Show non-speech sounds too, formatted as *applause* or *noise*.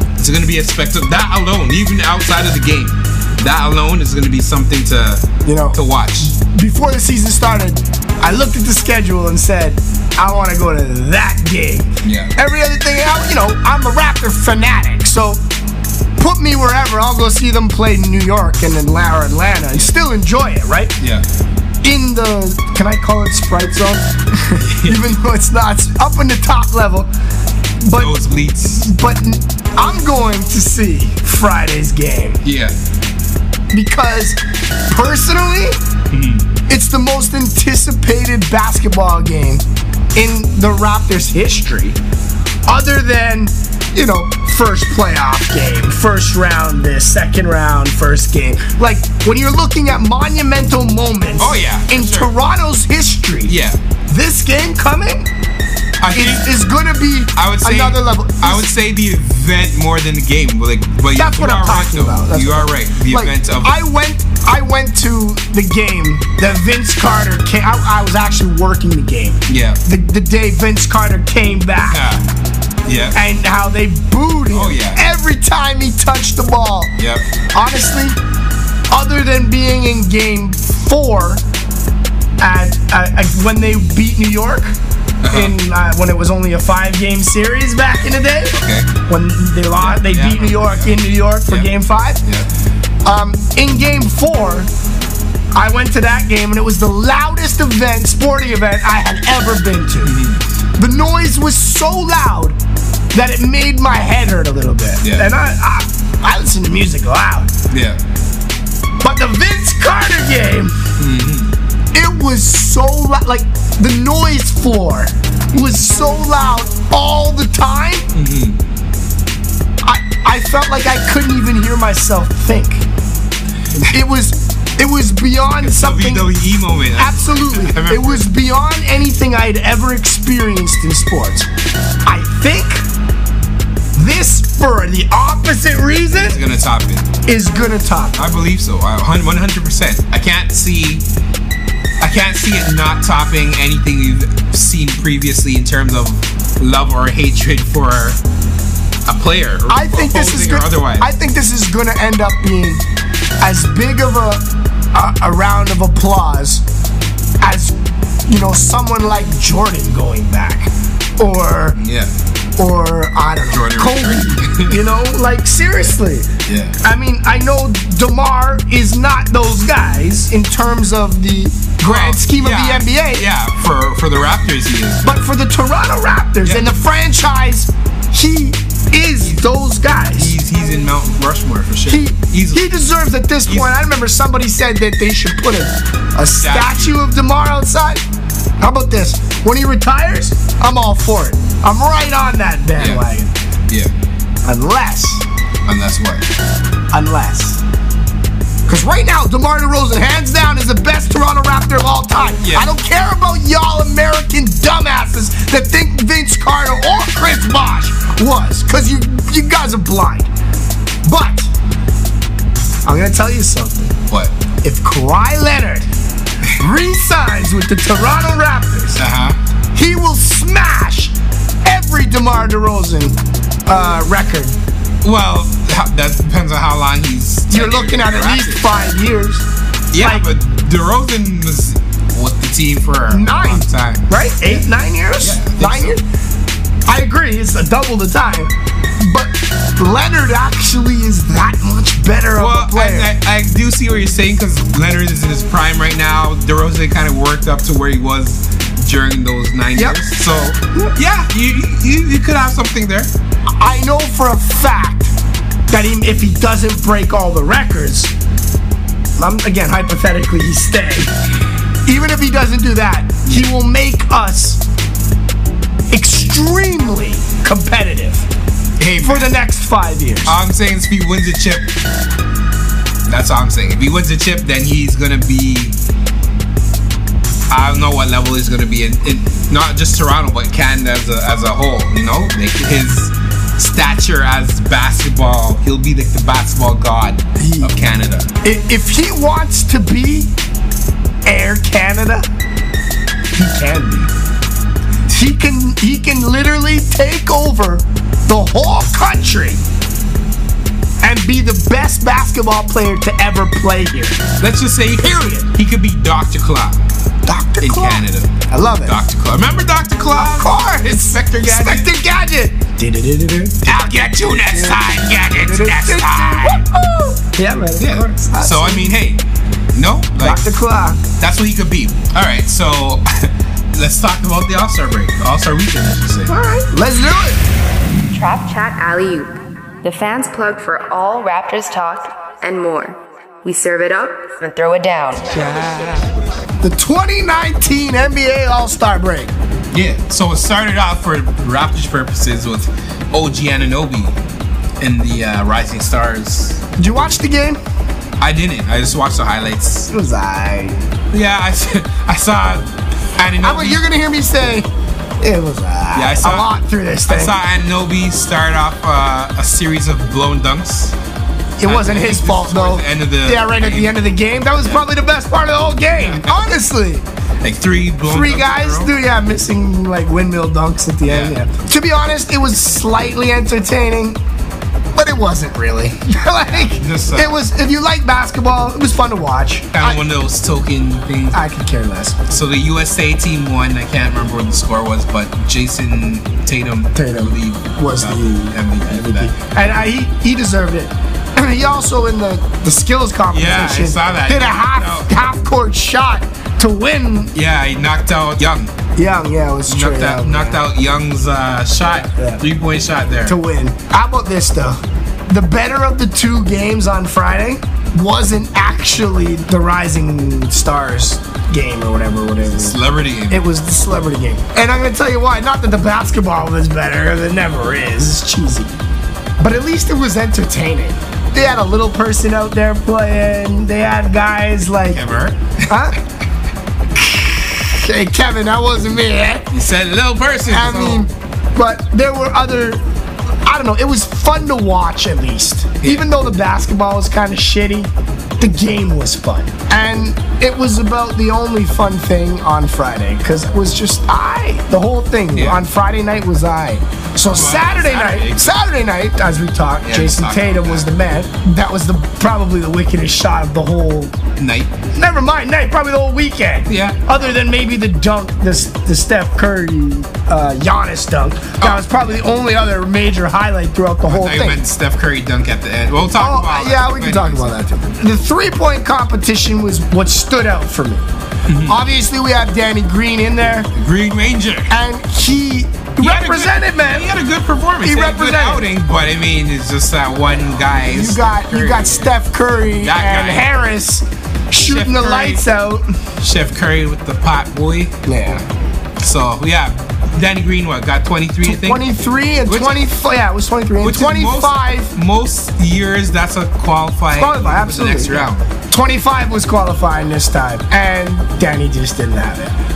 It's going to be a spectacle. That alone, even outside of the game, that alone is going to be something to You know- to watch. Before the season started, I looked at the schedule and said, I want to go to that gig. Yeah. Every other thing, I, you know, I'm a Raptor fanatic, so put me wherever. I'll go see them play in New York and then La- or Atlanta and still enjoy it, right? Yeah. in the can I call it Sprite Zone? *laughs* Even though it's not it's up in the top level, but Those bleats. but I'm going to see Friday's game Yeah. because personally, it's the most anticipated basketball game in the Raptors history, other than you know first playoff game, first round this, second round, first game. Like when you're looking at monumental moments. Oh, yeah, in sure. Toronto's history. Yeah. this game coming I is, is gonna be I would say another level. I would say the event more than the game. but Like, but That's you what are I'm talking right, though. about. That's you what are I'm- right. The like, event of I went I went to the game that Vince Carter came I, I was actually working the game. Yeah. The, the day Vince Carter came back yeah, yeah, and how they booed him Oh, yeah. every time he touched the ball. Yep. Honestly, other than being in game four at, at, at- when they beat New York Uh-huh. in uh, when it was only a five game series back in the day. Okay. When they lost, they yeah, I beat New York remember, in New York for Yeah. game five. yeah. Um, in game four, I went to that game and it was the loudest event, sporting event I had ever been to. Mm-hmm. The noise was so loud that it made my head hurt a little bit. Yeah. And I, I, I listen to music loud. yeah. But the Vince Carter game, Mm-hmm. it was so loud. Like, the noise floor was so loud all the time. Mm-hmm. I, I felt like I couldn't even hear myself think. It was, it was beyond something. WWE moment. Absolutely. E I remember. It was beyond anything I had ever experienced in sports. I think this, for the opposite It's reason, gonna top it. is gonna top. it. I believe so. One hundred percent. I can't see. I can't see it not topping anything you've seen previously in terms of love or hatred for a player. or I think this is opposing good. Or otherwise. I think this is gonna end up being as big of a, a a round of applause as you know someone like Jordan going back, or yeah. or I don't know Jordan returning. *laughs* Kobe. you know, like seriously. Yeah. I mean, I know Demar is not those guys in terms of the grand Well, scheme yeah, of the NBA. Yeah, for for the Raptors, he is. But for the Toronto Raptors Yeah. and the franchise, he is those guys. He's he's in Mount Rushmore for sure. he, Easily. he deserves at this point. I remember somebody said that they should put a, a statue of DeMar outside. How about this? When he retires, I'm all for it. I'm right on that yeah. bandwagon. yeah. Unless, Unless what? unless. Because right now, DeMar DeRozan, hands down, is the best Toronto Raptor of all time. Yeah. I don't care about y'all American dumbasses that think Vince Carter or Chris Bosh was, because you, you guys are blind. But, I'm going to tell you something. What? If Kawhi Leonard re-signs with the Toronto Raptors, Uh huh. he will smash every DeMar DeRozan uh, record. Well, ha- that depends on how long he's. You're looking at at least five years, Yeah, like- but DeRozan was with the team for a long nine, time. right? Eight, nine years, Yeah, I think nine so. years. I agree, it's a double the time, but Leonard actually is that much better Well, of a player. I, I, I do see what you're saying because Leonard is in his prime right now. DeRozan kind of worked up to where he was during those nine Yep. years. So, yeah, you, you you could have something there. I know for a fact that even if he doesn't break all the records, I'm again hypothetically he's staying. Even if he doesn't do that, he will make us extremely competitive Hey, for the next five years. All I'm saying is if he wins a chip, that's all I'm saying. If he wins a chip, then he's gonna be. I don't know what level he's gonna be in, in not just Toronto, but Canada as a, as a whole. You know, like his stature as basketball, he'll be like the basketball god of Canada. I- If he wants to be Air Canada, he can be. He can he can literally take over the whole country and be the best basketball player to ever play here. Let's just say, period, he could be Dr. Claw Dr. in Claw. Canada. I love it. Dr. Claw. Remember Dr. Claw? Of course. Inspector Gadget. Inspector Gadget. I'll get you next time, Gadget. Next time. Yeah, man. Yeah. So I mean, hey, no, like Dr. Claw. that's what he could be. All right, so *laughs* let's talk about the All Star break, All Star weekend, I should say. All right, let's do it. Trap Chat Alley Oop. The fans plug for all Raptors talk and more. We serve it up and throw it down. The 2019 NBA All Star Break. Yeah. So it started off for Raptors purposes with OG Ananobi and the uh, Rising Stars. Did you watch the game? I didn't. I just watched the highlights. It was I. Yeah, I, s- *laughs* I saw Ananobi. I you're gonna hear me say it was I. Yeah, I saw- a lot through this I thing. saw Ananobi start off uh, a series of blown dunks. It wasn't his fault though. Towards the end of the yeah, right at the game. end of the game. That was probably the best part of the whole game. Honestly, Like three blown three dunks in a guys, row. dude, yeah, missing like windmill dunks at the end. Yeah. Yeah. To be honest, it was slightly entertaining, but it wasn't really. *laughs* like Just, uh, it was. If you like basketball, it was fun to watch. Kind of one of those token things. I could care less. So the USA team won. I can't remember what the score was, but Jason Tatum, Tatum I believe, was got the MVP. for that. And I, he, he deserved it. *clears throat* he also in the, the skills competition Yeah, I saw that. did a Yeah, half no. half court shot to win. Yeah, he knocked out Young. Young, yeah, it was Knocked straight out, up, knocked yeah. out Young's uh, shot, Yeah. three point shot there. to win. How about this though? The better of the two games on Friday wasn't actually the Rising Stars game or whatever, whatever. Celebrity. It was the celebrity game. And I'm gonna tell you why. Not that the basketball was better, it never is. It's cheesy. But at least it was entertaining. They had a little person out there playing. They had guys like Ever. Huh? hey Kevin, that wasn't me, eh? *laughs* He said little person. I so- mean, but there were other. I don't know. It was fun to watch at least. Even though the basketball was kind of shitty, the game was fun. And it was about the only fun thing on Friday because it was just I. The whole thing Yeah. on Friday night was I. So Saturday, Saturday. night, Saturday night, as we talked, Yeah, we Jason talked about Tatum was that. the man. That was the probably the wickedest shot of the whole night. Never mind night, probably the whole weekend. Yeah. Other than maybe the dunk, this the Steph Curry, uh, Giannis dunk. That Oh. was probably the only other major highlight throughout the whole I thing. meant Steph Curry dunk at the end. We'll talk Oh, about. yeah, that. we can talk about that too. The three point competition was what stood out for me. Mm-hmm. Obviously, we have Danny Green in there, Green Ranger. and he, He had a represented, good, man. He had a good performance. He had a good represented. outing, but I mean, it's just that one guy. you got you got Steph Curry That and guy. Harris shooting the Curry. lights out. Chef Curry with the pot boy. Yeah. So yeah, Danny Green what got 23 I think. 23 and Which- 24. Yeah, it was 23 and Which is 25. most, most years that's a qualifying Qualify, for the absolutely. next round. 25 was qualifying this time, and Danny just didn't have it.